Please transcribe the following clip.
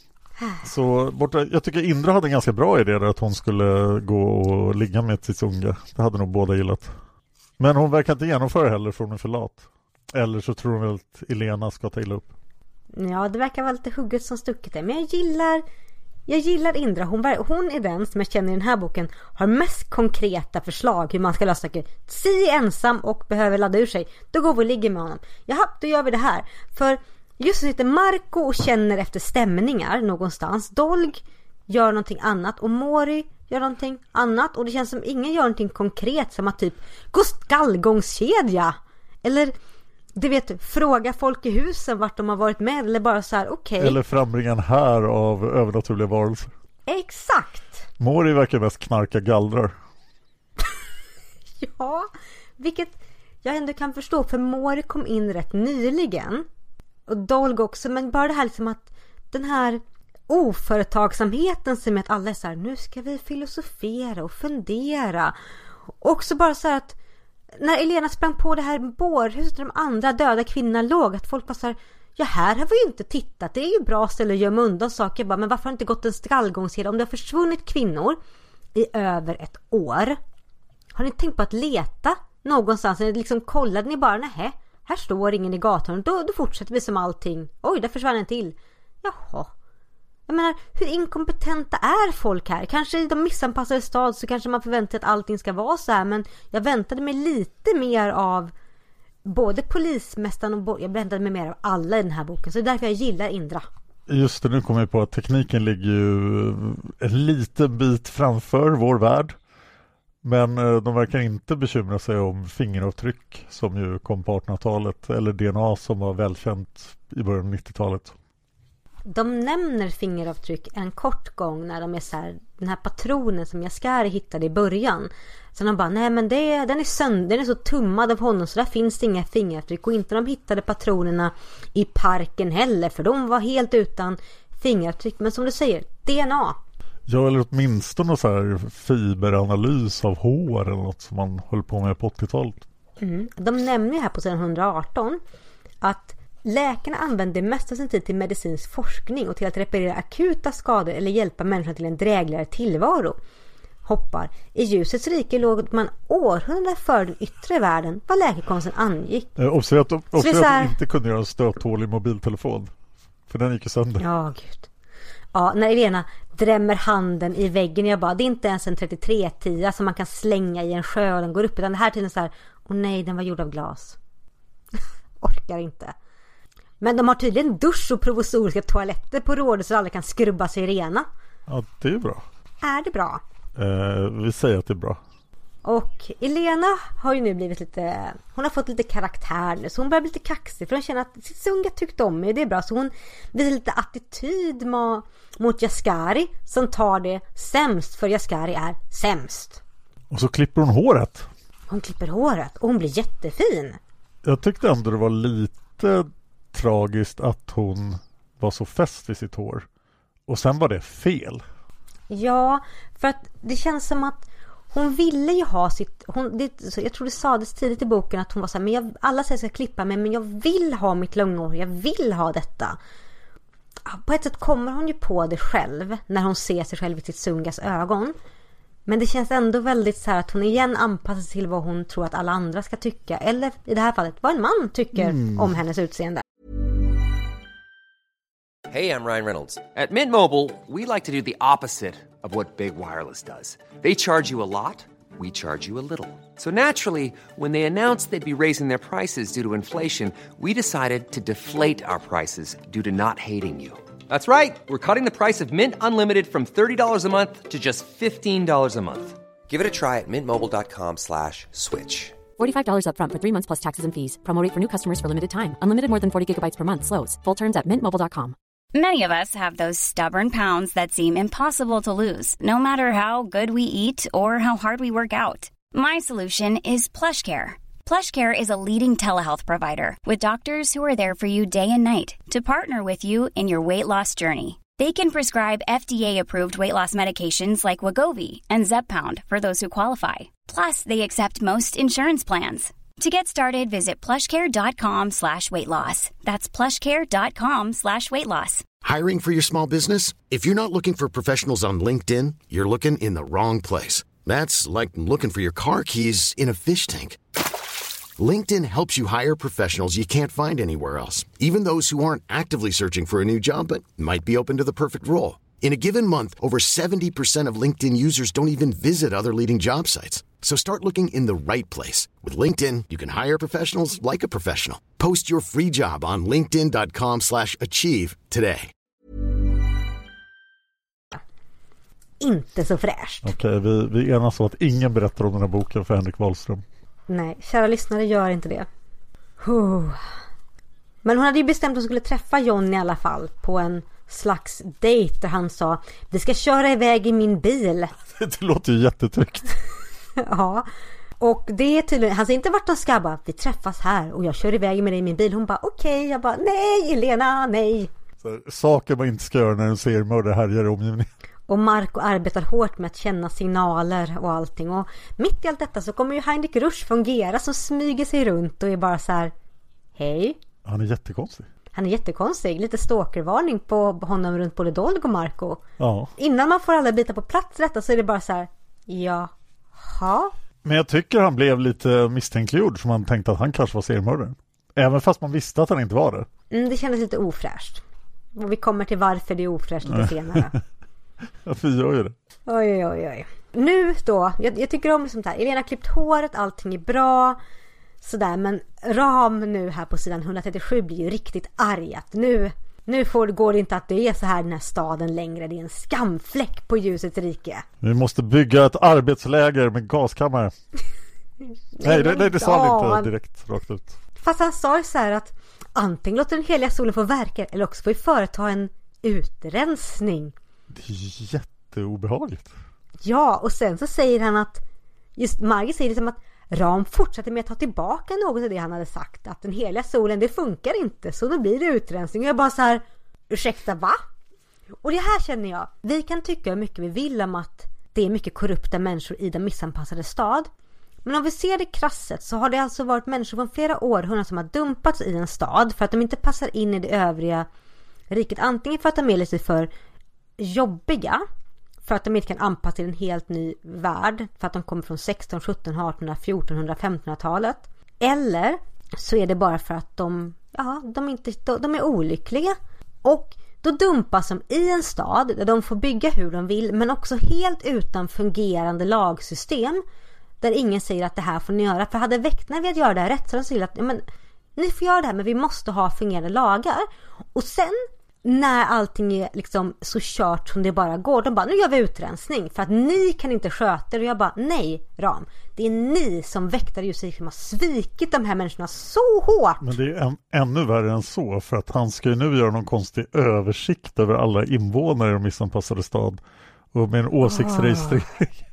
så borta, jag tycker Indra hade en ganska bra idé där att hon skulle gå och ligga med Titsunga. Det hade nog båda gillat. Men hon verkar inte genomföra heller för hon är för lat. Eller så tror hon väl att Elena ska ta illa upp. Ja, det verkar vara lite hugget som stucket där. Men jag gillar jag gillar Indra. Hon, hon är den som jag känner i den här boken har mest konkreta förslag hur man ska lösa saker. Si är ensam och behöver ladda ur sig. Då går vi och ligger med honom. Jaha, då gör vi det här. För just så sitter Marco och känner efter stämningar någonstans. Dolg gör någonting annat och Mori gör någonting annat. Och det känns som ingen gör någonting konkret som att typ gå skallgångskedja. Eller du vet, fråga folk i husen vart de har varit med eller bara så här, okej. Eller frambringa en här av övernaturliga varelser. Exakt! Mori verkar mest knarka gallrar. Ja, vilket jag ändå kan förstå för Mori kom in rätt nyligen. Och Dolg också, men bara det här liksom att den här oföretagsamheten som är att alla är så här, nu ska vi filosofera och fundera. Och också bara så här att när Elena sprang på det här bårhuset där de andra döda kvinnorna låg, att folk bara så här, ja här har vi ju inte tittat, det är ju bra ställe att gömma undan saker. Jag bara, men varför har det inte gått en skallgångskedja? Om det har försvunnit kvinnor i över ett år, har ni tänkt på att leta någonstans? Eller liksom kollade ni bara, nähä, här står ingen i gatan. Då, då fortsätter vi som allting. Oj, där försvann en till. Jaha. Jag menar, hur inkompetenta är folk här? Kanske i de missanpassade stad så kanske man förväntar sig att allting ska vara så här. Men jag väntade mig lite mer av både polismästaren och bo- jag väntade mig mer av alla i den här boken. Så det är därför jag gillar Indra. Just det, nu kommer jag på att tekniken ligger ju eh, en liten bit framför vår värld. Men eh, de verkar inte bekymra sig om fingeravtryck som ju kom på 1800-talet eller DNA som var välkänt i början av 90-talet. De nämner fingeravtryck en kort gång när de är så här, den här patronen som Jaskari hittade i början. Så de bara, nej men det, den är sönder, den är så tummad av honom så där finns det inga fingeravtryck. Och inte de hittade patronerna i parken heller för de var helt utan fingeravtryck. Men som du säger, DNA. Ja, eller åtminstone så här fiberanalys av hår eller något som man höll på med på 80-talet. De nämner ju här på sidan 118 att läkarna använder mest av sin tid till medicinsk forskning och till att reparera akuta skador eller hjälpa människan till en drägligare tillvaro. Hoppar. I ljusets rike låg man århundraden före den yttre världen vad läkekonsten angick. Eh, observera att, de- här- inte kunde göra en stöthålig mobiltelefon. För den gick ju sönder. Ja, gud. Ja, när Elena drämmer handen i väggen. Jag bara, det är inte ens en 3310 som man kan slänga i en sjö och den går upp. Utan det här tiden så här, åh nej, den var gjord av glas. Orkar inte. Men de har tydligen dusch och provisoriska toaletter på rådet så alla kan skrubba sig rena. Ja, det är bra. Är det bra? Eh, vi säger att det är bra. Och Elena har ju nu blivit lite, hon har fått lite karaktär nu så hon börjar bli lite kaxig för hon känner att Sunga tyckte om mig, det är bra. Så hon visar lite attityd mot, mot Jaskari som tar det sämst för Jaskari är sämst. Och så klipper hon håret. Hon klipper håret och hon blir jättefin. Jag tyckte ändå det var lite tragiskt att hon var så fäst vid sitt hår. Och sen var det fel. Ja, för att det känns som att hon ville ju ha sitt, hon, det, jag tror det sades tidigt i boken att hon var så här, men jag, alla säger att jag ska klippa mig men jag vill ha mitt långa hår, jag vill ha detta. På ett sätt kommer hon ju på det själv när hon ser sig själv i sitt Sungas ögon. Men det känns ändå väldigt så här att hon igen anpassar sig till vad hon tror att alla andra ska tycka. Eller i det här fallet vad en man tycker om hennes utseende. Hey, I'm Ryan Reynolds. At Mint Mobile, we like to do the opposite of what Big Wireless does. They charge you a lot, we charge you a little. So naturally, when they announced they'd be raising their prices due to inflation, we decided to deflate our prices due to not hating you. That's right. We're cutting the price of Mint Unlimited from $30 a month to just $15 a month. Give it a try at mintmobile.com slash switch. $45 upfront for three months plus taxes and fees. Promo for new customers for limited time. Unlimited more than 40 gigabytes per month. Slows. Full terms at mintmobile.com. Many of us have those stubborn pounds that seem impossible to lose, no matter how good we eat or how hard we work out. My solution is PlushCare. PlushCare is a leading telehealth provider with doctors who are there for you day and night to partner with you in your weight loss journey. They can prescribe FDA-approved weight loss medications like Wagovi and Zepbound for those who qualify. Plus, they accept most insurance plans. To get started, visit plushcare.com slash weight loss. That's plushcare.com slash weight loss. Hiring for your small business? If you're not looking for professionals on LinkedIn, you're looking in the wrong place. That's like looking for your car keys in a fish tank. LinkedIn helps you hire professionals you can't find anywhere else, even those who aren't actively searching for a new job but might be open to the perfect role. In a given month, over 70% of LinkedIn users don't even visit other leading job sites. So start looking in the right place. With LinkedIn, you can hire professionals like a professional. Post your free job on linkedin.com slash achieve today. Inte så fräscht. Okej, vi, vi enas om att ingen berättar om den här boken för Henrik Wahlström. Nej, kära lyssnare gör inte det. Huh. Men hon hade ju bestämt att hon skulle träffa John i alla fall på en slags dejt där han sa Vi ska köra iväg i min bil. Det låter ju jättetryggt. ja. Och det är tydligen, han säger inte vart de ska bara Vi träffas här och jag kör iväg med dig i min bil. Hon bara okej, okay. jag bara nej Elena, nej. Så, saker man inte ska göra när du ser mördare härjar i omgivningen. Och Marco arbetar hårt med att känna signaler och allting. Och mitt i allt detta så kommer ju Heinrich Rusch från Gera som smyger sig runt och är bara så här Hej. Han är jättekonstig. Han är jättekonstig. Lite stalkervarning på honom runt både Dolg och Marco. Ja. Innan man får alla bitar på plats detta så är det bara så här Jaha. Men jag tycker han blev lite misstänkliggjord som man tänkte att han kanske var seriemördaren. Även fast man visste att han inte var det. Mm, det kändes lite ofräscht. Och vi kommer till varför det är ofräscht lite senare. Ja, vi gör ju det. Oj, oj, oj. Nu då, jag, jag tycker om sånt här. Elena har klippt håret, allting är bra. Sådär, men Ram nu här på sidan 137 blir ju riktigt arg att nu, nu får, går det inte att det är så här i den här staden längre. Det är en skamfläck på ljusets rike. Vi måste bygga ett arbetsläger med gaskammare. nej, det, nej, det sa han inte direkt rakt ut. Fast han sa ju så här att antingen låter den heliga solen få verka eller också får vi företa en utrensning. Det är jätteobehagligt. Ja, och sen så säger han att just Margit säger liksom att Ram fortsatte med att ta tillbaka något av det han hade sagt. Att den heliga solen, det funkar inte. Så då blir det utrensning. Och jag bara så här, ursäkta va? Och det här känner jag, vi kan tycka hur mycket vi vill om att det är mycket korrupta människor i den missanpassade stad. Men om vi ser det krasset så har det alltså varit människor från flera århundraden som har dumpats i en stad för att de inte passar in i det övriga riket. Antingen för att de är lite för jobbiga för att de inte kan anpassa till en helt ny värld för att de kommer från 16, 17, 18, 1400, 1500-talet. Eller så är det bara för att de, ja, de, inte, de är olyckliga. Och då dumpas de i en stad där de får bygga hur de vill men också helt utan fungerande lagsystem. Där ingen säger att det här får ni göra. För hade väktarna velat göra det här rätt så hade de sagt att ja, men, ni får göra det här men vi måste ha fungerande lagar. Och sen när allting är liksom så kört som det bara går, de bara nu gör vi utrensning för att ni kan inte sköta er. Och jag bara nej Ram, det är ni som väktare just som har svikit de här människorna så hårt. Men det är en, ännu värre än så för att han ska ju nu göra någon konstig översikt över alla invånare i de missanpassade stad och med en åsiktsregistrering.